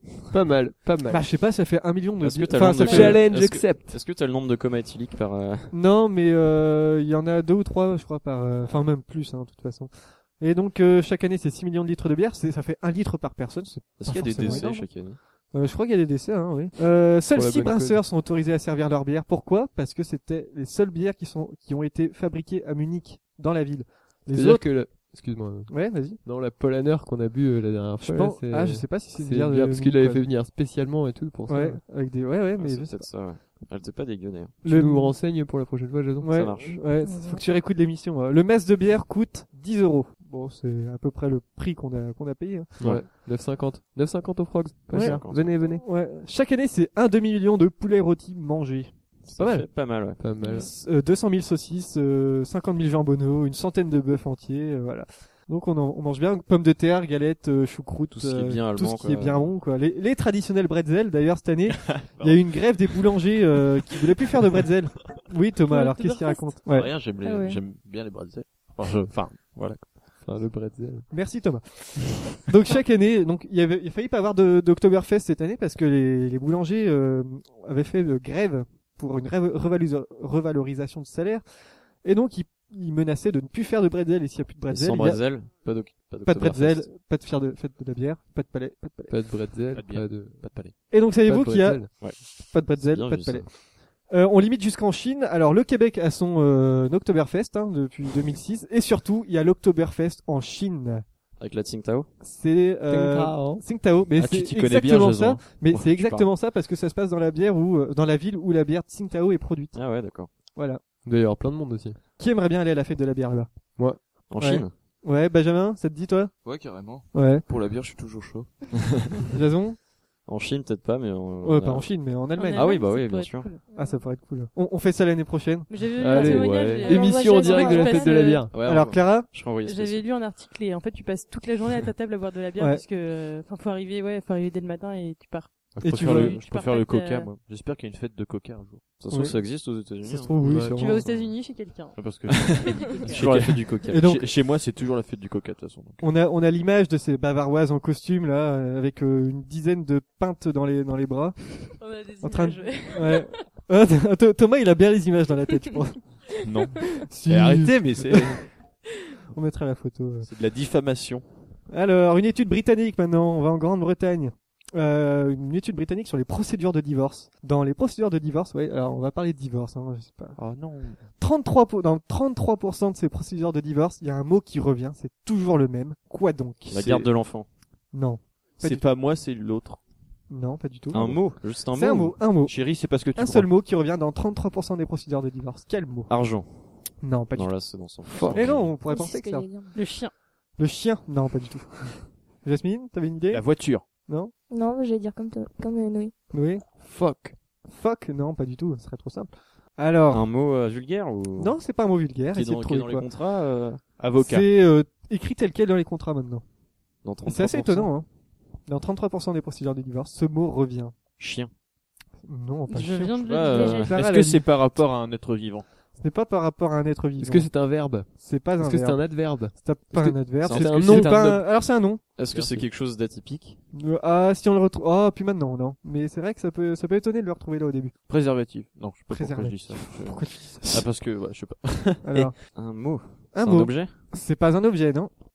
Pas mal, pas mal. Bah, je sais pas, ça fait 1 million de Est-ce que bières. t'as le Enfin, nombre ça de fait- bières Challenge Est-ce que- accept. Est-ce que t'as le nombre de comas éthyliques par euh, Non, mais euh, il y en a deux ou trois, je crois, par, euh, enfin même plus, hein, de toute façon. Et donc euh, chaque année, c'est 6 millions de litres de bière, c'est- ça fait un litre par personne. c'est- Est-ce qu'il y a Pas des forcément décès énorme. chaque année euh, je crois qu'il y a des décès, hein, oui. Euh, seuls Pour la six bonne brasseurs sont autorisés à servir leur bière. Pourquoi Parce que c'était les seules bières qui sont qui ont été fabriquées à Munich, dans la ville. Les C'est-à-dire autres, que la... Excuse-moi. ouais, vas-y. Non, la Polaner qu'on a bu euh, la dernière Je fois. pense. là, c'est- Ah, je sais pas si c'est c'est une une bière de. bière, parce qu'il l'avait fait Munich, venir spécialement et tout pour ça. Ouais, Ouais, avec des. Ouais, ouais, Ah, mais C'est peut-être ça, ouais. Elle était pas dégueu d'ailleurs. Tu nous renseignes pour la prochaine fois, Jason. Ouais, Ça marche. Ouais, faut que tu réécoutes l'émission. hein. Le mess de bière coûte 10 euros. Bon, c'est à peu près le prix qu'on a qu'on a payé. hein. Ouais. 9,50. 9,50 au Frogs. Pas Ouais. cher. Venez, venez. Ouais. Chaque année, c'est un demi million de poulets rôtis mangés. C'est pas mal. Pas mal, ouais. Pas mal. Euh, 200 000 saucisses, euh, 50 000 jambonneaux, une centaine de bœufs entiers, euh, voilà. Donc on, en- on mange bien pommes de terre, galettes, euh, choucroute, Tout ce qui est euh, bien tout ce allemand, qui quoi. est bien bon quoi. Les, les traditionnels bretzels d'ailleurs cette année, il y a eu une grève des boulangers euh, qui voulaient plus faire de bretzels. Oui Thomas, Pour alors qu'est-ce qu'il l'Oktoberfest raconte Ouais. Rien, j'aime les- Ah ouais. j'aime bien les bretzels. Enfin, je- enfin, Enfin, le bretzel. Merci Thomas. donc chaque année, donc il y avait, il fallait pas avoir de- d'Oktoberfest cette année parce que les, les boulangers euh, avaient fait de grève pour une rêve- revalorisa- revalorisation de salaire et donc ils, ils menaçaient de ne plus faire de bretzel et s'il n'y a plus de bretzel, Sans il y a bretzel, pas d'oc- pas de d'Oktoberfest. bretzel, pas de faire de fête de la bière, pas de palais, pas de palais. Pas de bretzel. Pas de bière. Pas de. pas de palais. Et donc pas de savez-vous qu'il y a bretzel. pas de bretzel, Bien pas vu, de palais. Euh, on limite jusqu'en Chine. Alors le Québec a son euh, Oktoberfest hein, depuis 2006 et surtout il y a l'Oktoberfest en Chine. Avec la Tsingtao C'est euh, Tintin. Tsingtao, mais Ah, tu c'est t'y connais bien, exactement Jason. Oh, ça. Mais Ouais, c'est je exactement ça parce que ça se passe dans la bière où, euh, dans la ville où la bière Tsingtao est produite. Ah ouais, d'accord. Voilà. D'ailleurs, plein de monde aussi. Qui aimerait bien aller à la fête de la bière là-bas En Ouais. Chine Ouais, Benjamin, ça te dit toi Ouais, carrément. Ouais. Pour la bière, je suis toujours chaud. Jason En Chine, peut-être pas, mais en. Ouais, pas en Chine, mais en Allemagne. Ah oui, bah ça oui, pourrait bien être sûr. cool. Ah, ça pourrait être cool. On, on fait ça l'année prochaine. Mais J'avais lu un Allez, témoignage. ouais. et- Alors, Émission moi, en direct de Jason, la je fête de passe la le- bière. Ouais, Alors on- Clara je renvoie les J'avais lu un article et en fait tu passes toute la journée à ta table à boire de la bière Ouais. parce que euh, enfin faut arriver ouais faut arriver dès le matin et tu pars. Et Je tu préfère veux- le, tu je préfère le parfaites, coca, euh, moi. J'espère qu'il y a une fête de coca un jour. Ça se trouve, Oui. ça existe aux États-Unis. Ça se hein. trouve oui, Ouais, sûrement. Tu vas aux États-unis chez quelqu'un. Parce que Toujours la fête du coca. Et donc- chez, chez moi, c'est toujours la fête du coca de toute façon. donc. On a on a l'image de ces bavaroises en costume là euh, avec euh, une dizaine de pintes dans les dans les bras. On a des En train de- images, ouais. Ouais. Ah, Th- Thomas, il a bien les images dans la tête, je pense. Non. Si, Eh, arrêtez, mais c'est On mettra la photo. euh. c'est de la diffamation. Alors, une étude britannique maintenant, on va en Grande-Bretagne. Euh, une étude britannique sur les procédures de divorce. Dans les procédures de divorce, ouais, alors on va parler de divorce, hein, je sais pas. Oh non. 33 pour- dans 33% de ces procédures de divorce, il y a un mot qui revient, c'est toujours le même. Quoi donc La C'est- garde de l'enfant. Non, du C'est pas moi, c'est l'autre. non, pas du tout. Un mot Juste un C'est un mot mot, un mot. Chérie, c'est parce que tu Un crois. seul mot qui revient dans 33% des procédures de divorce. Quel mot Argent. Non, pas du Non, tout. là, c'est dans son. Et non, on pourrait C'est penser ce que ça. j'allais dire. Le chien. Le chien Non, pas du tout. Jasmine, t'avais une idée La voiture. Non, je vais dire comme, toi- comme euh, Noé. Oui. Fuck. Fuck Non, pas du tout, ce serait trop simple. Alors, Un mot euh, vulgaire ou non, c'est pas un mot vulgaire, Qui est essayez dans, de qui est trouver dans les quoi. contrats euh, Avocat. C'est euh, écrit tel quel dans les contrats maintenant. dans Et C'est assez 33%. étonnant. Hein. Dans 33% des procédures de divorce, ce mot revient. Chien. Non, pas Je sûr. viens de le Ouais, dire. euh, Clara, Est-ce elle a que c'est par rapport à un être vivant Ce n'est pas par rapport à un être vivant. Est-ce que c'est un verbe C'est pas un Est-ce que c'est verbe. un adverbe C'est pas est-ce un que- adverbe. c'est c'est- un c'est nom pas d'un- un- Alors c'est un nom. Est-ce que c'est quelque chose d'atypique Euh, Ah, si on le retrouve. Ah, puis maintenant, non. Mais c'est vrai que ça peut, ça peut étonner de le retrouver là au début. Préservatif. Non, je sais pas pourquoi je dis Préservatif. ça. Je- Ah, parce que, ouais, je sais pas. Alors, Un mot. un C'est mot. Un objet C'est pas un objet, non